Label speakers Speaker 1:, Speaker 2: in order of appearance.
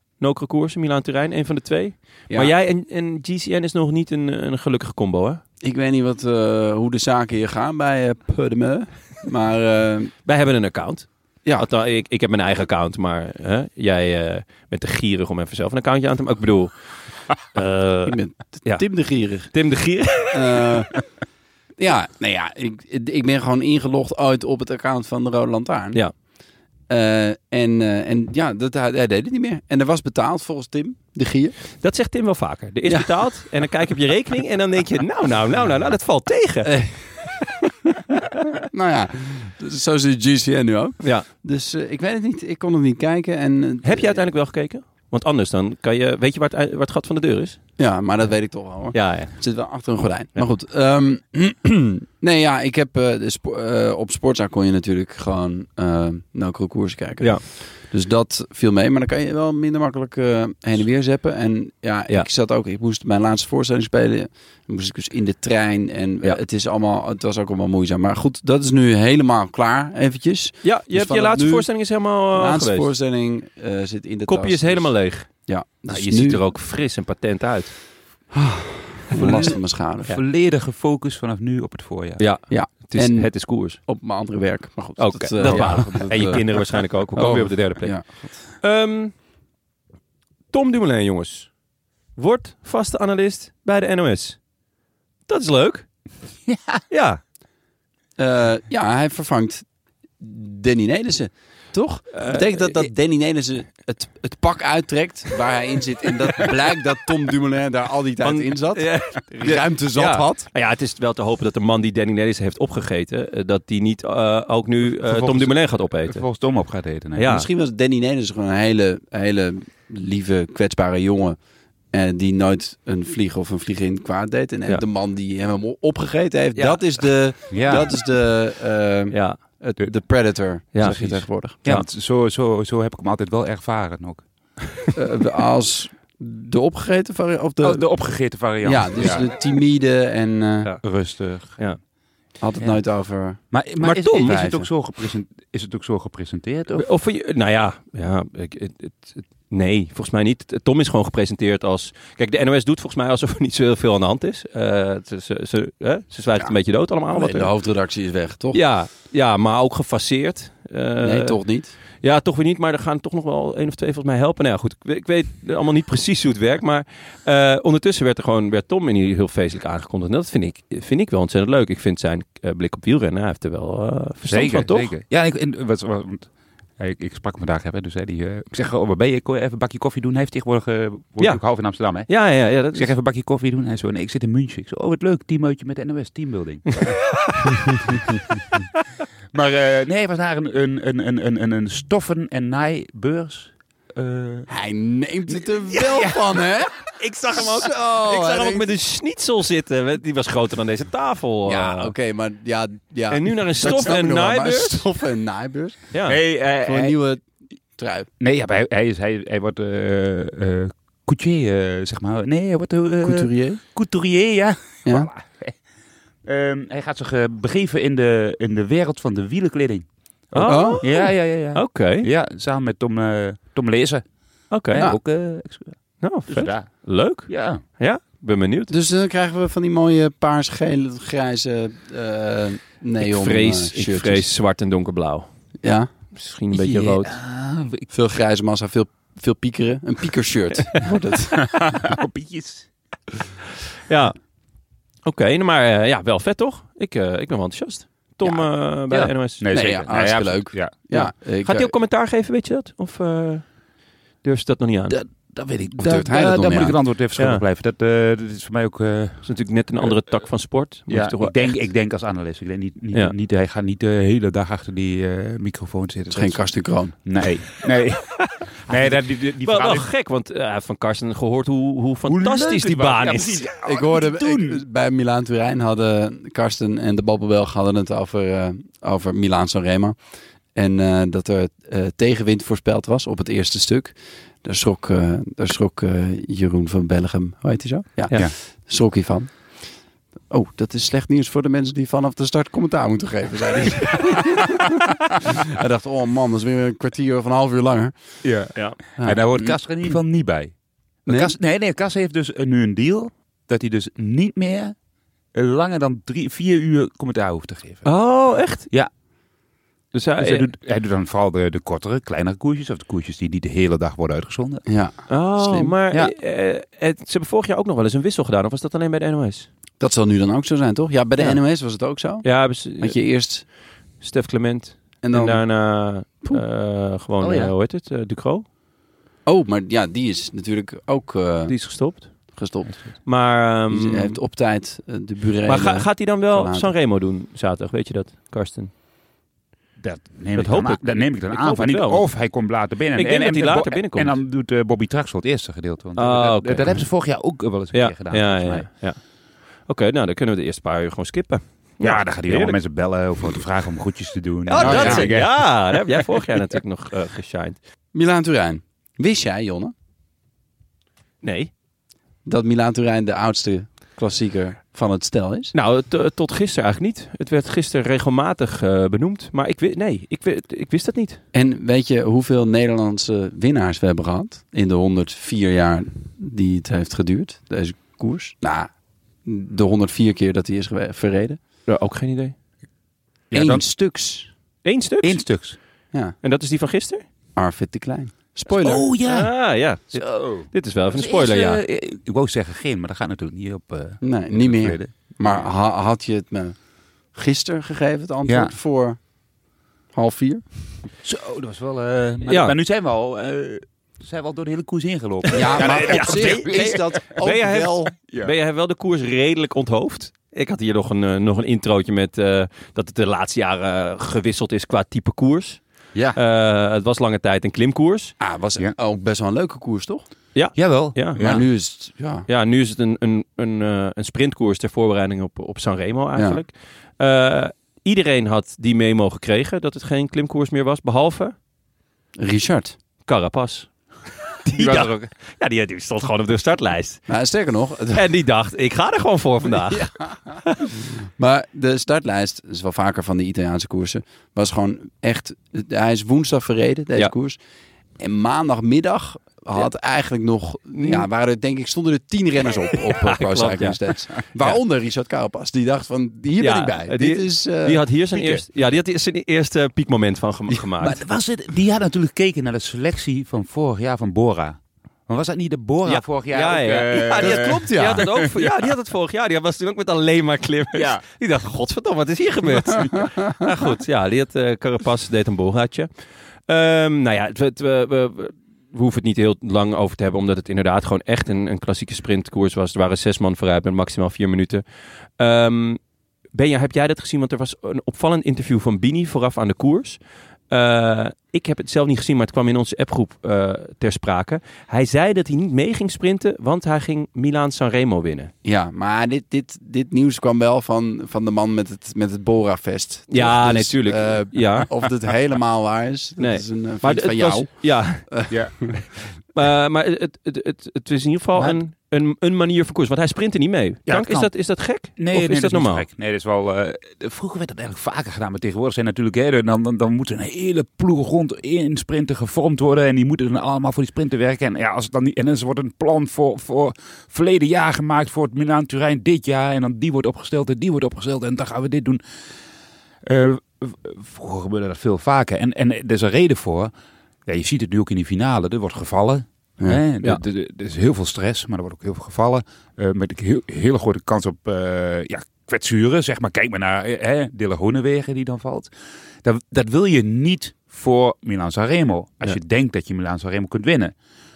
Speaker 1: Nokere koersen, Milaan Turijn, een van de twee.
Speaker 2: Ja.
Speaker 1: Maar jij en, en GCN is nog niet een, een gelukkige combo, hè?
Speaker 2: Ik weet niet wat, eh, hoe de zaken hier gaan bij eh Pudme, maar eh,
Speaker 1: Wij hebben een account.
Speaker 2: Ja.
Speaker 1: Althans, ik, ik heb mijn eigen account, maar hè, jij eh, bent te gierig om even zelf een accountje aan te maken. Ik bedoel, eh,
Speaker 2: ik ben t-
Speaker 1: Ja.
Speaker 2: Tim de Gierig.
Speaker 1: Tim de Gier.
Speaker 2: Eh, ja, nou ja, ik, ik ben gewoon ingelogd ooit op het account van de Rode Lantaarn.
Speaker 1: Ja.
Speaker 2: Eh, en, eh, en ja, dat, hij, hij deed het niet meer. En er was betaald volgens Tim, de Gier.
Speaker 1: Dat zegt Tim wel vaker. Er is
Speaker 2: Ja.
Speaker 1: betaald en dan kijk je op je rekening en dan denk je, nou, nou, nou, nou, nou dat valt tegen.
Speaker 2: Nou ja, dus zo zit GCN nu ook.
Speaker 1: Ja.
Speaker 2: Dus eh, ik weet het niet, ik kon het niet kijken. En, eh,
Speaker 1: Heb je uiteindelijk wel gekeken? Want anders dan kan je... Weet je waar het, waar het gat van de deur is?
Speaker 2: Ja, maar dat weet ik toch wel hoor.
Speaker 1: Ja, ja.
Speaker 2: Het zit wel achter een gordijn. Maar goed. ehm, nee, ja, ik heb eh, de spo- eh, op Sportza kon je natuurlijk gewoon uh, nauwkeurig koersen kijken.
Speaker 1: Ja.
Speaker 2: Dus dat viel mee. Maar dan kan je wel minder makkelijk eh, heen en weer zeppen. En ja,
Speaker 1: Ja.
Speaker 2: ik zat ook. Ik moest mijn laatste voorstelling spelen. Dan moest ik dus in de trein. En eh,
Speaker 1: Ja.
Speaker 2: het is allemaal. Het was ook allemaal moeizaam. Maar goed, dat is nu helemaal klaar. Eventjes.
Speaker 1: ja je, hebt, je
Speaker 2: vanaf
Speaker 1: laatste
Speaker 2: nu-
Speaker 1: voorstelling is helemaal eh,
Speaker 2: De laatste
Speaker 1: Oh, geweest.
Speaker 2: voorstelling eh, zit in de
Speaker 1: Kopje
Speaker 2: tas. dus-
Speaker 1: is helemaal leeg.
Speaker 2: Ja.
Speaker 1: Dus- Nou,
Speaker 2: dus
Speaker 1: je
Speaker 2: nu
Speaker 1: ziet er ook fris en patent uit.
Speaker 2: last van mijn schade.
Speaker 3: Volledige focus vanaf nu op het voorjaar.
Speaker 1: Ja,
Speaker 2: Ja.
Speaker 1: het is,
Speaker 2: En-
Speaker 1: het is koers.
Speaker 2: Op mijn andere werk. Maar goed.
Speaker 1: Oké,
Speaker 2: eh,
Speaker 1: dat
Speaker 2: ja,
Speaker 1: waren
Speaker 2: goed, dat,
Speaker 1: En je
Speaker 2: eh,
Speaker 1: kinderen waarschijnlijk ook. We komen
Speaker 2: oh.
Speaker 1: weer op de derde plek.
Speaker 2: Ja.
Speaker 1: Ehm, Tom Dumoulin, jongens. Wordt vaste analist bij de NOS. Dat is leuk. Ja. Ja.
Speaker 2: Eh, ja, hij vervangt Danny Nelissen, toch?
Speaker 1: Eh,
Speaker 2: Betekent dat dat Danny Nelissen het, het pak uittrekt waar hij in zit en dat blijkt dat Tom Dumoulin daar al die tijd
Speaker 1: Want- eh,
Speaker 2: in zat?
Speaker 1: Ja.
Speaker 2: Ruimte zat
Speaker 1: Ja.
Speaker 2: had.
Speaker 1: Nou ja, het is wel te hopen dat de man die Danny Nellis heeft opgegeten, eh, dat die niet eh, ook nu eh, Tom
Speaker 3: Vervolgens-
Speaker 1: Dumoulin gaat opeten.
Speaker 3: Volgens Tom op gaat eten. nee.
Speaker 1: Ja.
Speaker 2: Misschien was Danny Nelissen gewoon een hele, hele lieve, kwetsbare jongen. En die nooit een vlieg of een vliegin kwaad deed. En
Speaker 1: Ja.
Speaker 2: de man die hem opgegeten heeft,
Speaker 1: Ja.
Speaker 2: dat is de,
Speaker 3: Ja.
Speaker 2: dat is de, eh,
Speaker 1: Ja,
Speaker 2: het- de predator,
Speaker 1: Ja,
Speaker 2: zeg je
Speaker 1: precies.
Speaker 2: tegenwoordig.
Speaker 3: Ja,
Speaker 1: Ja.
Speaker 3: want zo, zo, zo heb ik hem altijd wel ervaren ook.
Speaker 2: Eh, als de opgegeten variant of de...
Speaker 3: Oh, de opgegeten variant.
Speaker 2: Ja, dus de timide en eh,
Speaker 1: Ja.
Speaker 3: Rustig.
Speaker 2: had het
Speaker 3: Ja.
Speaker 2: nooit over.
Speaker 3: Maar, maar,
Speaker 1: Maar
Speaker 3: is,
Speaker 1: Tom-
Speaker 3: is het
Speaker 2: wijzen.
Speaker 3: ook zo gepresenteerd? Is het ook zo gepresenteerd? Of?
Speaker 1: Of, je- nou ja, ja ik, het, het- het- nee, volgens mij niet. Tom is gewoon gepresenteerd als... Kijk, de NOS doet volgens mij alsof er niet zo heel veel aan de hand is. Eh, het is, eh, ze, hè, ze zwijgt een beetje dood allemaal. wat
Speaker 2: de
Speaker 1: er-
Speaker 2: hoofdredactie is weg, toch?
Speaker 1: ja, ja, maar ook gefaseerd. Eh,
Speaker 2: nee, toch niet.
Speaker 1: Ja, toch weer niet, maar er gaan toch nog wel één of twee volgens mij helpen. Nou ja, goed, ik, we- ik weet allemaal niet precies hoe het werkt, maar eh, ondertussen werd er gewoon werd Tom in ieder heel feestelijk aangekondigd. En dat vind ik, vind ik wel ontzettend leuk. Ik vind zijn eh, blik op wielrennen, hij heeft er wel eh verstand van, toch?
Speaker 3: zeker. Ja, ik, en, wat, wat- want, ja, ik, ik sprak hem vandaag, hè, dus hè, die, eh, ik zeg, oh, waar ben je? Kon je even een bakje koffie doen? Hij heeft tegenwoordig, eh, woont
Speaker 1: Ja.
Speaker 3: ook half in Amsterdam, hè?
Speaker 1: Ja, ja, ja.
Speaker 3: Ik
Speaker 1: Dat
Speaker 3: zeg
Speaker 1: is,
Speaker 3: even een bakje koffie doen. Hij zo, nee, ik zit in München. Ik zo, oh wat leuk, teamuitje met de NOS, teambuilding. maar eh, nee, het was daar een, een, een, een, een, een, een stoffen- en naaibeurs. Eh
Speaker 2: Hij neemt het er wel van, hè?
Speaker 1: ik zag hem ook,
Speaker 2: Zo,
Speaker 1: ik zag hem
Speaker 2: Oh, hij
Speaker 1: ook met een schnitzel zitten. Die was groter dan deze tafel.
Speaker 2: Ja,
Speaker 1: eh.
Speaker 2: oké, maar ja, ja.
Speaker 1: En nu naar een
Speaker 2: Dat
Speaker 1: stof
Speaker 2: snap
Speaker 1: en
Speaker 2: ik nog wel, maar
Speaker 1: naaibeurs.
Speaker 2: Stof en naaibeurs.
Speaker 1: Ja.
Speaker 3: nee, eh,
Speaker 2: Ah. Voor een
Speaker 3: hij-
Speaker 2: nieuwe trui.
Speaker 3: Nee, ja, maar hij, hij, is, hij, hij wordt eh, eh, coutier, eh, zeg maar. Nee, hij wordt... eh,
Speaker 2: Couturier.
Speaker 3: couturier, ja.
Speaker 2: Ja.
Speaker 3: Ehm, hij gaat zich eh, begeven in de, in de wereld van de wielenkleding.
Speaker 1: Oh,
Speaker 2: Oh.
Speaker 1: oké.
Speaker 3: Ja, ja, ja. ja. Ja, samen met Tom, eh, Tom Lezer.
Speaker 1: Oké.
Speaker 3: Ja, ook eh, ex-
Speaker 1: Nou,
Speaker 3: dus
Speaker 1: vet.
Speaker 3: daar.
Speaker 1: Leuk.
Speaker 3: Ja.
Speaker 1: Ben benieuwd.
Speaker 2: Dus dan krijgen we van die mooie paars, gele, grijze eh
Speaker 1: ik
Speaker 2: neon
Speaker 1: vrees,
Speaker 2: eh,
Speaker 1: ik
Speaker 2: shirtjes.
Speaker 1: vrees zwart en donkerblauw.
Speaker 2: Ja.
Speaker 1: Misschien een beetje
Speaker 2: Ja.
Speaker 1: rood.
Speaker 2: Veel grijze massa, veel, veel piekeren. Een piekershirt wordt het.
Speaker 3: Pietjes.
Speaker 1: Ja. Oké, nou, maar eh, ja, wel vet toch? Ik, eh, ik ben wel enthousiast. Tom eh, bij
Speaker 2: Ja.
Speaker 1: de NOS.
Speaker 3: Nee,
Speaker 2: Nee,
Speaker 3: zeker.
Speaker 2: ja, hartstikke
Speaker 3: absoluut.
Speaker 2: leuk.
Speaker 3: Ja.
Speaker 2: Ja,
Speaker 1: Gaat
Speaker 2: ik,
Speaker 1: hij ook
Speaker 2: eh,
Speaker 1: commentaar geven, weet je dat? Of eh durf ze dat nog niet aan?
Speaker 2: Dat- dat weet ik.
Speaker 3: Of
Speaker 2: Of durft hij dat nog
Speaker 3: daar
Speaker 2: niet aan?
Speaker 3: moet ik het antwoord even schuldig
Speaker 1: Ja.
Speaker 3: blijven. Dat, eh, dat is voor mij ook... eh,
Speaker 1: Dat is natuurlijk net een andere tak van sport. Moet
Speaker 3: ja,
Speaker 1: je toch wel
Speaker 3: ik, denk,
Speaker 1: echt-
Speaker 3: ik denk als analist. Ik denk niet, niet,
Speaker 1: Ja.
Speaker 3: niet, hij gaat niet de hele dag achter die eh, microfoon zitten.
Speaker 2: Het is geen Karsten Kroon.
Speaker 3: Nee. Nee, nee dat, die, die, die
Speaker 1: Wel,
Speaker 3: verhaal
Speaker 1: wel
Speaker 3: is-
Speaker 1: gek, want eh, hij heeft van Karsten gehoord hoe, hoe
Speaker 3: Hoe leuk
Speaker 1: fantastisch
Speaker 3: het
Speaker 1: die
Speaker 3: was.
Speaker 1: baan
Speaker 3: Ja,
Speaker 1: is.
Speaker 3: precies. Ja,
Speaker 2: ik
Speaker 3: wat
Speaker 2: hoorde
Speaker 3: moet je doen?
Speaker 2: ik- bij Milaan Turijn hadden Karsten en de Babbelbelg hadden het over, eh, over Milaan Sanremo. En eh, dat er eh, tegenwind voorspeld was op het eerste stuk. Daar schrok, eh, daar schrok eh, Jeroen van Bellegem, hoe heet hij zo? Ja,
Speaker 1: Ja.
Speaker 3: Ja.
Speaker 2: schrok hij van. Oh, dat is slecht nieuws voor de mensen die vanaf de start commentaar moeten geven, zei hij. hij dacht, oh man, dat is weer een kwartier of een half uur langer.
Speaker 3: Ja.
Speaker 1: Ja.
Speaker 2: Ja.
Speaker 3: En daar
Speaker 1: Hm.
Speaker 3: hoort Kas er in ieder geval niet bij.
Speaker 2: Nee?
Speaker 3: Nee, Kas, nee, nee, Kas heeft dus eh, nu een deal dat hij dus niet meer eh, langer dan drie, vier uur commentaar hoeft te geven.
Speaker 1: Oh, echt?
Speaker 3: Ja.
Speaker 1: Dus hij,
Speaker 3: Dus hij, doet, hij doet dan vooral de, de kortere, kleinere koersjes of de koersjes die niet de hele dag worden uitgezonden.
Speaker 2: Ja,
Speaker 1: Oh,
Speaker 2: Slim.
Speaker 1: maar
Speaker 3: Ja.
Speaker 1: eh, eh, het- ze hebben vorig jaar ook nog wel eens een wissel gedaan. Of was dat alleen bij de NOS?
Speaker 2: dat zal nu dan ook zo zijn, toch? Ja, bij de
Speaker 1: Ja.
Speaker 2: NOS was het ook zo.
Speaker 1: Ja, hebben ze-
Speaker 2: Had je eerst
Speaker 1: Stef Clement.
Speaker 2: en dan...
Speaker 1: En daarna
Speaker 2: Poeh.
Speaker 1: eh, gewoon,
Speaker 2: Oh, ja.
Speaker 1: eh, hoe heet het? eh, Ducro.
Speaker 2: Oh, maar ja, die is natuurlijk ook eh,
Speaker 1: Die is gestopt.
Speaker 2: gestopt.
Speaker 1: Maar, ehm,
Speaker 2: Die is- heeft op tijd eh, de burelen.
Speaker 1: maar ga- gaat hij dan wel
Speaker 2: verlaten.
Speaker 1: Sanremo doen zaterdag? Weet je dat, Karsten?
Speaker 3: Dat neem,
Speaker 1: Dat
Speaker 3: ik, dan
Speaker 1: hoop
Speaker 3: aan-
Speaker 1: ik.
Speaker 3: dat neem ik dan
Speaker 1: Ik hoop
Speaker 3: aan. Van
Speaker 1: het
Speaker 3: niet.
Speaker 1: wel.
Speaker 3: Of hij komt later binnen.
Speaker 1: Ik denk dat hij
Speaker 3: Bo-
Speaker 1: later binnenkomt.
Speaker 3: En dan doet eh, Bobby Traxel het eerste gedeelte. Want
Speaker 1: Ah,
Speaker 3: dat- dat,
Speaker 1: oké.
Speaker 3: dat hebben ze vorig jaar ook wel eens een
Speaker 1: Ja,
Speaker 3: keer gedaan.
Speaker 1: ja,
Speaker 3: volgens
Speaker 1: ja.
Speaker 3: mij.
Speaker 1: ja. Oké, nou dan kunnen we de eerste paar uur gewoon skippen.
Speaker 3: Ja, dan gaat hij allemaal
Speaker 1: Heerlijk.
Speaker 3: mensen bellen of te vragen om groetjes te doen.
Speaker 1: Oh, dat
Speaker 2: ja.
Speaker 1: zeg ik. Ja, daar heb jij vorig jaar natuurlijk nog eh geshined.
Speaker 2: Milaan Turijn. Wist jij, Jonne,
Speaker 1: Nee.
Speaker 2: dat Milaan Turijn de oudste klassieker van het stel is?
Speaker 1: Nou, t- tot gisteren eigenlijk niet. Het werd gisteren regelmatig eh, benoemd. Maar ik, wi- nee, ik, wi- ik wist dat niet.
Speaker 2: En weet je hoeveel Nederlandse winnaars we hebben gehad in de 104 jaar die het heeft geduurd, deze koers? Nou, de 104 keer dat hij is gewe- verreden.
Speaker 1: Ja, ook geen idee.
Speaker 3: Ja,
Speaker 2: Eén
Speaker 3: dan-
Speaker 2: stuks.
Speaker 1: Eén stuk?
Speaker 3: Eén stuks.
Speaker 2: Ja,
Speaker 1: En dat is die van gisteren?
Speaker 2: Arvid de Klein. Spoiler.
Speaker 3: Oh ja.
Speaker 1: Ah, ja. Dit,
Speaker 3: Zo.
Speaker 1: dit is wel even een spoiler,
Speaker 3: Is,
Speaker 1: ja.
Speaker 3: eh, ik wou zeggen geen, maar dat gaat natuurlijk niet op. eh,
Speaker 2: Nee,
Speaker 3: in
Speaker 2: niet
Speaker 3: het
Speaker 2: meer.
Speaker 3: verleden.
Speaker 2: Maar ha- had je het me gisteren gegeven, het antwoord,
Speaker 3: Ja.
Speaker 2: voor half vier?
Speaker 3: Zo, dat was wel. eh, maar,
Speaker 1: Ja.
Speaker 3: maar nu zijn we al. eh, zijn we al door de hele koers ingelopen.
Speaker 2: Ja, maar
Speaker 3: nee,
Speaker 2: op zich is dat ook
Speaker 1: Ben jij het?
Speaker 2: wel...
Speaker 3: Ja.
Speaker 1: Ben jij wel de koers redelijk onthoofd? Ik had hier nog een, eh, nog een introotje met eh, dat het de laatste jaren eh, gewisseld is qua type koers.
Speaker 2: Ja,
Speaker 1: Eh, het was lange tijd een klimkoers.
Speaker 2: ah, was
Speaker 3: Ja.
Speaker 2: ook best wel een leuke koers, toch?
Speaker 3: Jawel.
Speaker 1: Ja.
Speaker 2: Maar nu is het... Ja.
Speaker 1: Ja, nu is het een, een, een, eh, een sprintkoers ter voorbereiding op, op Sanremo eigenlijk. Eh, iedereen had die memo gekregen dat het geen klimkoers meer was, behalve
Speaker 2: Richard.
Speaker 1: Carapaz. Die,
Speaker 3: was
Speaker 1: dacht-
Speaker 3: er ook.
Speaker 1: ja, die, die stond gewoon op de startlijst.
Speaker 2: Nou, sterker nog, het-
Speaker 1: En die dacht, ik ga er gewoon voor vandaag.
Speaker 2: maar de startlijst, dat is wel vaker van de Italiaanse koersen, was gewoon echt... Hij is woensdag verreden, deze
Speaker 1: Ja.
Speaker 2: koers. En maandagmiddag had eigenlijk nog... Ja, waren er, denk ik, stonden er tien renners op op eh, Pro
Speaker 1: klopt,
Speaker 2: Cycling
Speaker 1: ja.
Speaker 2: Stats. Waaronder Richard Carapaz. Die dacht van, hier
Speaker 1: Ja,
Speaker 2: ben ik bij.
Speaker 1: die-
Speaker 2: Dit is... eh,
Speaker 1: Die had hier zijn,
Speaker 3: Pieter.
Speaker 1: eerste, ja, die had hier zijn eerste piekmoment van gema- gemaakt.
Speaker 3: Maar was het, die had natuurlijk gekeken naar de selectie van vorig jaar van Bora. Maar was dat niet de Bora
Speaker 1: Ja.
Speaker 3: vorig jaar?
Speaker 1: Ja,
Speaker 3: ook,
Speaker 1: ja.
Speaker 3: eh,
Speaker 1: Ja, die
Speaker 3: eh,
Speaker 1: had-
Speaker 2: klopt,
Speaker 1: Die
Speaker 2: ja.
Speaker 1: had dat ook, voor- ja, die had het vorig jaar. Die was toen ook met alleen maar klimmers.
Speaker 3: Ja.
Speaker 1: Die dacht, godverdomme, wat is hier gebeurd? nou goed, ja, die had eh Carapaz, deed een boelgaatje. Ehm, nou ja, het- het- we, we, we- we hoeven het niet heel lang over te hebben, omdat het inderdaad gewoon echt een, een klassieke sprintkoers was. Er waren zes man vooruit met maximaal vier minuten. Ehm Benja, heb jij dat gezien? Want er was een opvallend interview van Bini vooraf aan de koers. Eh, ik heb het zelf niet gezien, maar het kwam in onze appgroep eh, ter sprake. Hij zei dat hij niet mee ging sprinten, want hij ging Milaan Sanremo winnen.
Speaker 2: Ja, maar dit, dit, dit nieuws kwam wel van, van de man met het, met het Bora-vest.
Speaker 1: Ja,
Speaker 2: Dus,
Speaker 1: nee, tuurlijk.
Speaker 2: eh,
Speaker 1: Ja.
Speaker 2: of dit helemaal waar is, dat
Speaker 1: Nee.
Speaker 2: is een eh, vriend
Speaker 1: het
Speaker 2: van
Speaker 1: was-
Speaker 2: jou.
Speaker 1: ja.
Speaker 3: Ja.
Speaker 1: maar maar het, het, het, het is in ieder geval
Speaker 3: Maar-
Speaker 1: een, een, een manier van koers. Want hij sprint er niet mee. Frank,
Speaker 3: kan.
Speaker 1: is, dat, is dat gek? of is dat,
Speaker 3: niet
Speaker 1: normaal?
Speaker 3: gek. Nee, dat is wel. eh, vroeger werd dat eigenlijk vaker gedaan, maar tegenwoordig zijn natuurlijk. Hè, dan, dan, dan moet een hele ploeg rond in sprinten gevormd worden. En die moeten dan allemaal voor die sprinten werken. En ja, als het dan niet. En dan wordt een plan voor, voor verleden jaar gemaakt voor het Milaan-Turijn dit jaar. En dan die wordt opgesteld en die wordt opgesteld. En dan gaan we dit doen. Eh, v- vroeger gebeurde dat veel vaker. En, en er is een reden voor. Ja, je ziet het nu ook in die finale. Er wordt gevallen. Hè? Er-
Speaker 1: Ja.
Speaker 3: Er er is heel veel stress, maar er wordt ook heel veel gevallen. Eh, met een heel, hele grote kans op eh, ja, kwetsuren. Zeg maar, kijk maar naar eh, hè, Dille Honewegen die dan valt. Dat, dat wil je niet voor Milan Sanremo. Als
Speaker 1: Ja.
Speaker 3: je denkt dat je Milan Sanremo kunt winnen.